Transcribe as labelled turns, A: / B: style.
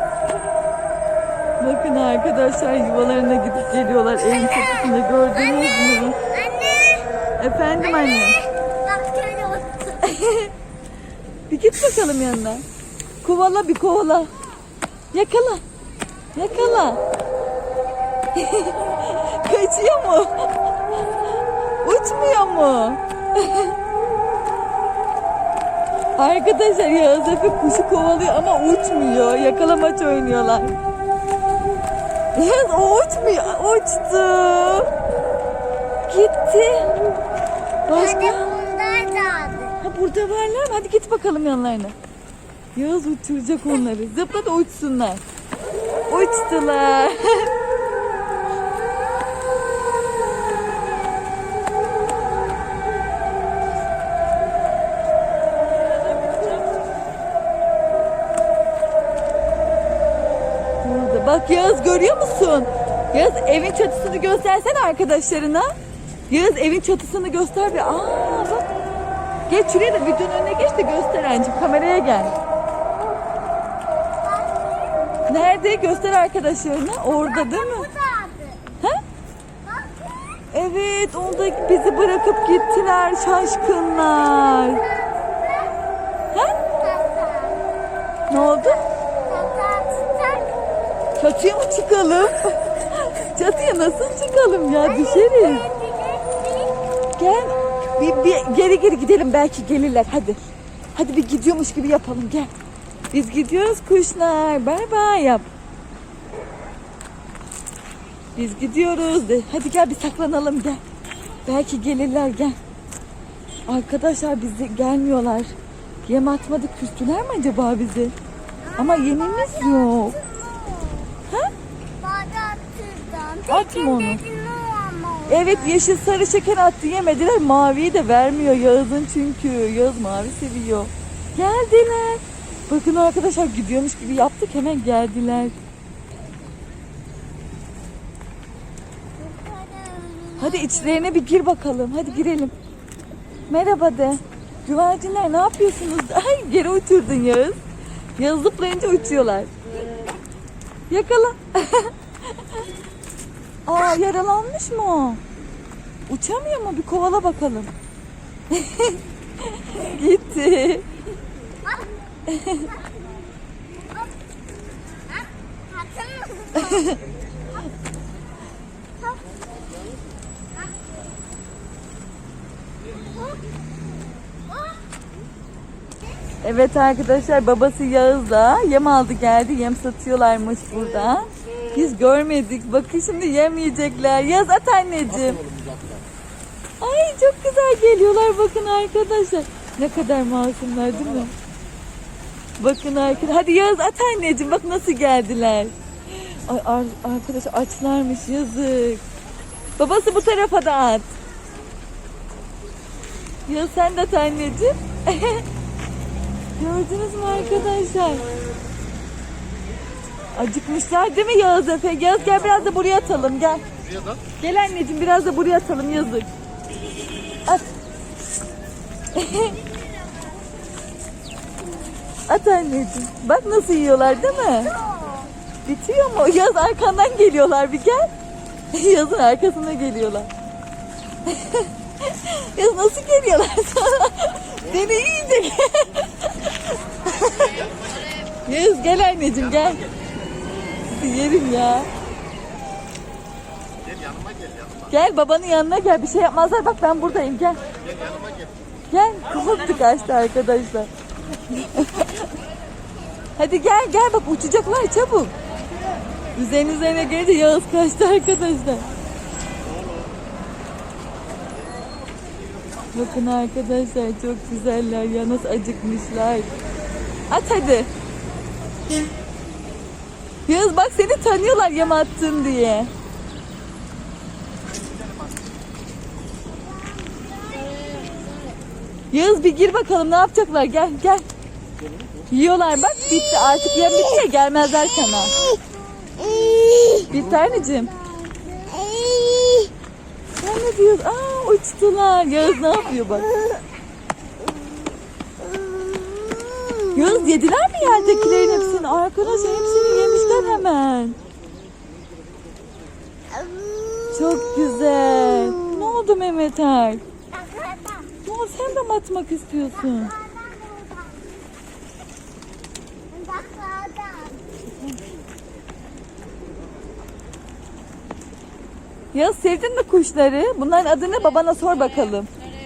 A: Bakın arkadaşlar yuvalarına gidip geliyorlar evin çatısında gördünüz mü?
B: Anne.
A: Efendim anne.
B: Oldu.
A: Bir git bakalım yanına. Kovala bir kovala. Yakala. Yakala. Kaçıyor mu? Uçmuyor mu? Arkadaşlar Yağız Efe kuşu kovalıyor ama uçmuyor. Yakalamaç oynuyorlar. Yağız o uçmuyor. Uçtu. Gitti. Başka?
B: Bunlar da aldı.
A: Ha burada varlar mı? Hadi git bakalım yanlarına. Yağız uçuracak onları. Zıpla da uçsunlar. Uçtular. Bak Yağız görüyor musun? Yağız evin çatısını göstersene arkadaşlarına. Yağız evin çatısını göster bir. Aa bak. Geç şuraya da videonun önüne geç de göster anneciğim. Kameraya gel. Nerede? Göster arkadaşlarına. Orada değil mi? Ha? Evet, onda bizi bırakıp gittiler şaşkınlar. Ha? Ne oldu? Çatıya mı çıkalım? Çatıya nasıl çıkalım ya? Düşeriz. Gel. Bir, bir geri geri gidelim belki gelirler hadi. Hadi bir gidiyormuş gibi yapalım gel. Biz gidiyoruz kuşlar. Bay bay yap. Biz gidiyoruz de. Hadi gel bir saklanalım gel. Belki gelirler gel. Arkadaşlar bize gelmiyorlar. Yem atmadık küstüler mi acaba bizi? Ama yemimiz yok. Ha?
B: Bana attırdım.
A: Atma onu. Evet yeşil sarı şeker attı yemediler. Maviyi de vermiyor Yağız'ın çünkü. Yağız mavi seviyor. Geldiler. Bakın arkadaşlar gidiyormuş gibi yaptık hemen geldiler. Hadi içlerine bir gir bakalım. Hadi girelim. Merhaba de. Güvercinler ne yapıyorsunuz? Ay geri uçurdun Yağız. Yağız zıplayınca uçuyorlar. Yakala. Aa yaralanmış mı o? Uçamıyor mu? Bir kovala bakalım. Gitti. Evet arkadaşlar babası Yağız'la yem aldı geldi. Yem satıyorlarmış burada. Biz görmedik. Bakın şimdi yem yiyecekler. Yaz at anneciğim. Ay çok güzel geliyorlar bakın arkadaşlar. Ne kadar masumlar değil mi? Bakın arkadaşlar. Hadi Yağız at anneciğim. Bak nasıl geldiler. Ay ar- arkadaş açlarmış yazık. Babası bu tarafa da at. Ya sen de at anneciğim. Gördünüz mü arkadaşlar? Acıkmışlar değil mi Yağız Efe? Yağız gel biraz da buraya atalım gel.
C: Buraya da
A: Gel anneciğim biraz da buraya atalım yazık. At. At anneciğim. Bak nasıl yiyorlar değil mi? Bitiyor mu? Yaz arkandan geliyorlar bir gel. Yazın arkasına geliyorlar. Yaz nasıl geliyorlar sana? Seni yiyecek. Yaz gel anneciğim gel. Sizi yerim ya.
C: gel yanıma gel yanıma.
A: Gel babanın yanına gel. Bir şey yapmazlar. Bak ben buradayım. Gel.
C: Gel yanıma gel.
A: Gel. Kızıltı kaçtı arkadaşlar. Hadi gel gel bak uçacaklar çabuk. Üzerine üzerine gelince Yağız kaçtı arkadaşlar. Bakın arkadaşlar çok güzeller ya nasıl acıkmışlar. At hadi. Yağız bak seni tanıyorlar yem attın diye. Yağız bir gir bakalım ne yapacaklar gel gel. Yiyorlar bak bitti artık yem bitti ya gelmezler sana. Bir tanecim. Sen ne diyorsun? Aa uçtular. Yağız ne yapıyor bak. Yağız yediler mi yerdekilerin hepsini? Arkadaşlar hepsini yemişler hemen. Çok güzel. Ne oldu Mehmet Er? Ne oldu sen de mi atmak istiyorsun? Ya sevdin mi kuşları? Bunların adı ne? Babana sor bakalım.